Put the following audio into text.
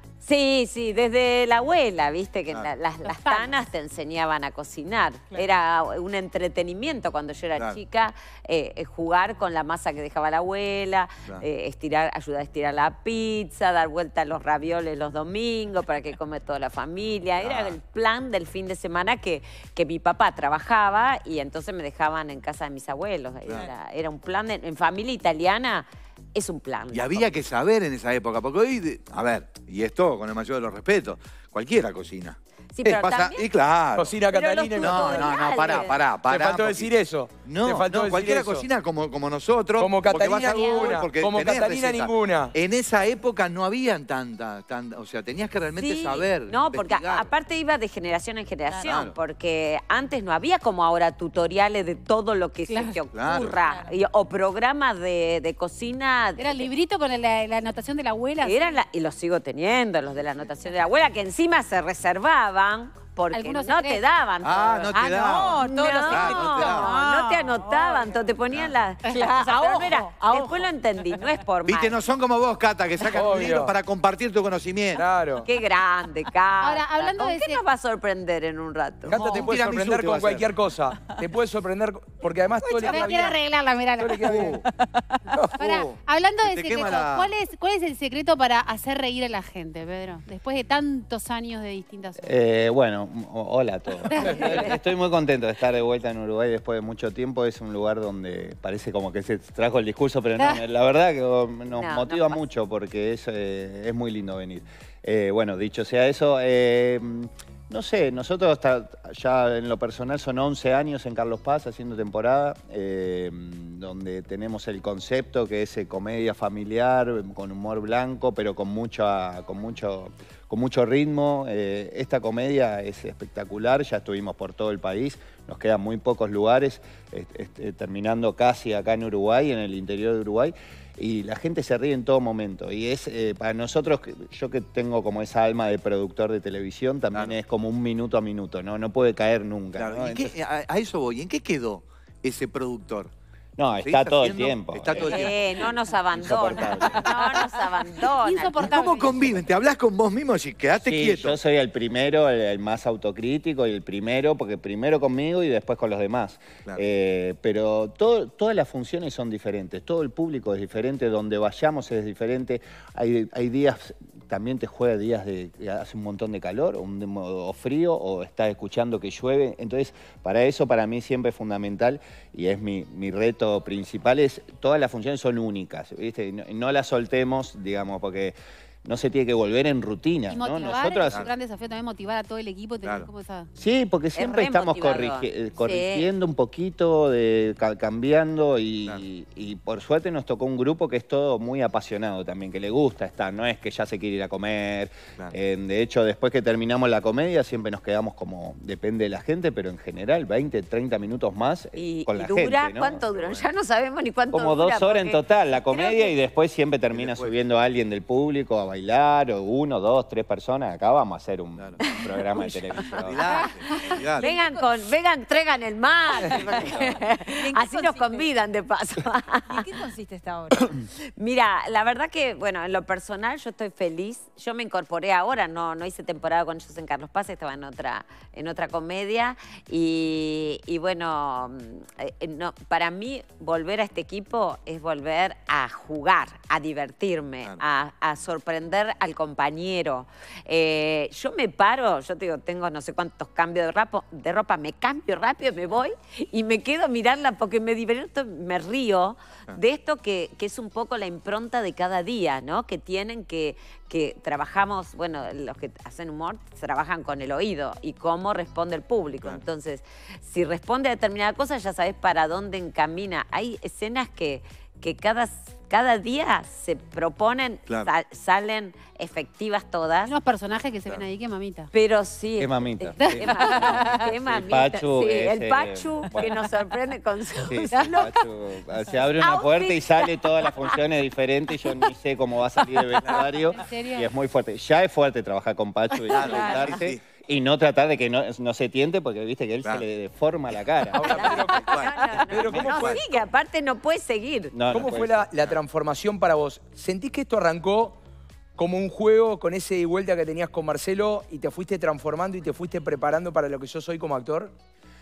Sí, sí, desde la abuela, viste, que Claro. la- las, las tanas te enseñaban a cocinar. Claro. Era un entretenimiento cuando yo era Claro. chica, eh, eh, jugar con la masa que dejaba la abuela, Claro. eh, estirar, ayudar a estirar la pizza, dar vuelta a los ravioles los domingos para que come toda la familia. Era el plan del fin de semana que, que mi papá trabajaba y entonces me dejaban en casa de mis abuelos. Era, era un plan, de- en familia italiana es un plan. Y había que saber en esa época, porque hoy, a ver, y esto con el mayor de los respetos, cualquiera cocina. Sí, Eh, pero pasa- también- y claro. Cocina Catalina No, no, no, pará, pará, Te pará. faltó porque- decir eso. No, Te faltó no, decir cualquiera eso. cocina como, como nosotros. Como porque Catalina vas Google, ninguna. porque Como Catalina ninguna. En esa época no habían tanta, tanta, o sea, tenías que realmente Sí, saber. No, porque investigar. a- aparte iba de generación en generación, Claro. porque antes no había como ahora tutoriales de todo lo que Claro. se te Claro. ocurra, y- o programas de, de cocina. Era el librito con la, la anotación de la abuela. Eran la- y los sigo teniendo, los de la anotación de la abuela, que encima se 房 porque Algunos no te daban. Ah, todo. no te daban. no, todos los No, secretos. no, no te daban. te anotaban, te ponían las las Claro. cosas. A Pero ojo, mira, después lo entendí, no es por Viste, mal. no son como vos, Cata, que sacan un Obvio. libro para compartir tu conocimiento. Claro. Qué grande, Cata. Ahora, hablando ¿Con de qué ese- nos va a sorprender en un rato? Canta te puede sorprender con cualquier cosa. Te puede sorprender porque además todo le Ahora queda quiere bien. arreglarla, mirá. Pará, Uh, hablando de secretos, la- ¿cuál, es, ¿cuál es el secreto para hacer reír a la gente, Pedro? Después de tantos años de distintas. Eh, bueno, hola a todos. Estoy muy contento de estar de vuelta en Uruguay después de mucho tiempo. Es un lugar donde parece como que se trajo el discurso, pero no, la verdad que nos No, no motiva mucho porque es, eh, es muy lindo venir. Eh, bueno, dicho sea eso, eh, no sé, nosotros hasta ya en lo personal son 11 años en Carlos Paz haciendo temporada, eh, donde tenemos el concepto que es eh, comedia familiar, con humor blanco, pero con, mucha, con, mucho, con mucho ritmo. Eh, esta comedia es espectacular, ya estuvimos por todo el país, nos quedan muy pocos lugares, eh, terminando casi acá en Uruguay, en el interior de Uruguay. Y la gente se ríe en todo momento. Y es eh, para nosotros, yo que tengo como esa alma de productor de televisión, también Claro. es como un minuto a minuto, ¿no? No puede caer nunca. Claro, ¿no? ¿y qué- Entonces- a, a eso voy. ¿En qué quedó ese productor? No, ¿Seguís está todo el haciendo? tiempo. Está todo el tiempo. Eh, no nos abandona. No nos abandona. ¿Y Insoportable. cómo conviven? ¿Te hablas con vos mismo y quedate Sí, quieto? yo soy el primero, el, el más autocrítico y el primero, porque primero conmigo y después con los demás. Claro. Eh, pero todo- todas las funciones son diferentes, todo el público es diferente, donde vayamos es diferente. Hay, hay días, también te juega días de hace un montón de calor o, un o frío o estás escuchando que llueve. Entonces, para eso para mí siempre es fundamental y es mi, mi reto principal, es todas las funciones son únicas, ¿viste? No las soltemos, digamos, porque no se tiene que volver en rutina. Y ¿no? Nosotros es un gran desafío también motivar a todo el equipo. Tener Claro. como esa... Sí, porque siempre re estamos corrigi- eh, Sí. corrigiendo un poquito, de, ca- cambiando y, Claro. y por suerte nos tocó un grupo que es todo muy apasionado también, que le gusta estar, no es que ya se quiere ir a comer. Claro. Eh, de hecho, después que terminamos la comedia siempre nos quedamos como, depende de la gente, pero en general 20, 30 minutos más eh, ¿Y, con y la dura? gente. ¿no? ¿Cuánto dura? Ya no sabemos ni cuánto Como dura. dos horas en total, la comedia, que- y después siempre termina después. subiendo a alguien del público a bailar, o uno, dos, tres personas. Acá vamos a hacer un Claro. programa de televisión. Vengan con, vengan, traigan el mar. Así nos convidan de paso. ¿Y en qué consiste esta obra? Mira, la verdad que, bueno, en lo personal yo estoy feliz. Yo me incorporé ahora, no, no hice temporada con ellos en Carlos Paz, estaba en otra, en otra comedia. Y, y bueno, eh, no, para mí volver a este equipo es volver a jugar, a divertirme, Claro. a, a sorprender al compañero. Eh, yo me paro, yo te digo, tengo no sé cuántos cambios de, rapo- de ropa, me cambio rápido, me voy y me quedo a mirarla porque me divierto, me río de esto que, que es un poco la impronta de cada día, ¿no? Que tienen que, que trabajamos, bueno, los que hacen humor trabajan con el oído y cómo responde el público. Claro. Entonces, si responde a determinada cosa, ya sabes para dónde encamina. Hay escenas que, que cada, cada día se proponen, Claro. sal- salen efectivas todas. Hay unos personajes que se ven ahí que mamita. Pero sí. Qué mamita. Qué mamita. qué mamita, Pachu sí, el eh, Pachu que nos sorprende con su... Sí, sí, Pachu, se abre una puerta y sale todas las funciones diferentes yo ni sé cómo va a salir el vestuario. ¿En serio? Y es muy fuerte. Ya es fuerte trabajar con Pachu y Claro. Y no tratar de que no, no se tiente porque viste que él Claro. se le deforma la cara. Ahora, Pedro, No, no, no, Pedro, ¿cómo no, fue? sí, que aparte no puede seguir. No, no ¿Cómo puede fue la, la transformación para vos? ¿Sentís que esto arrancó como un juego con ese y vuelta que tenías con Marcelo y te fuiste transformando y te fuiste preparando para lo que yo soy como actor?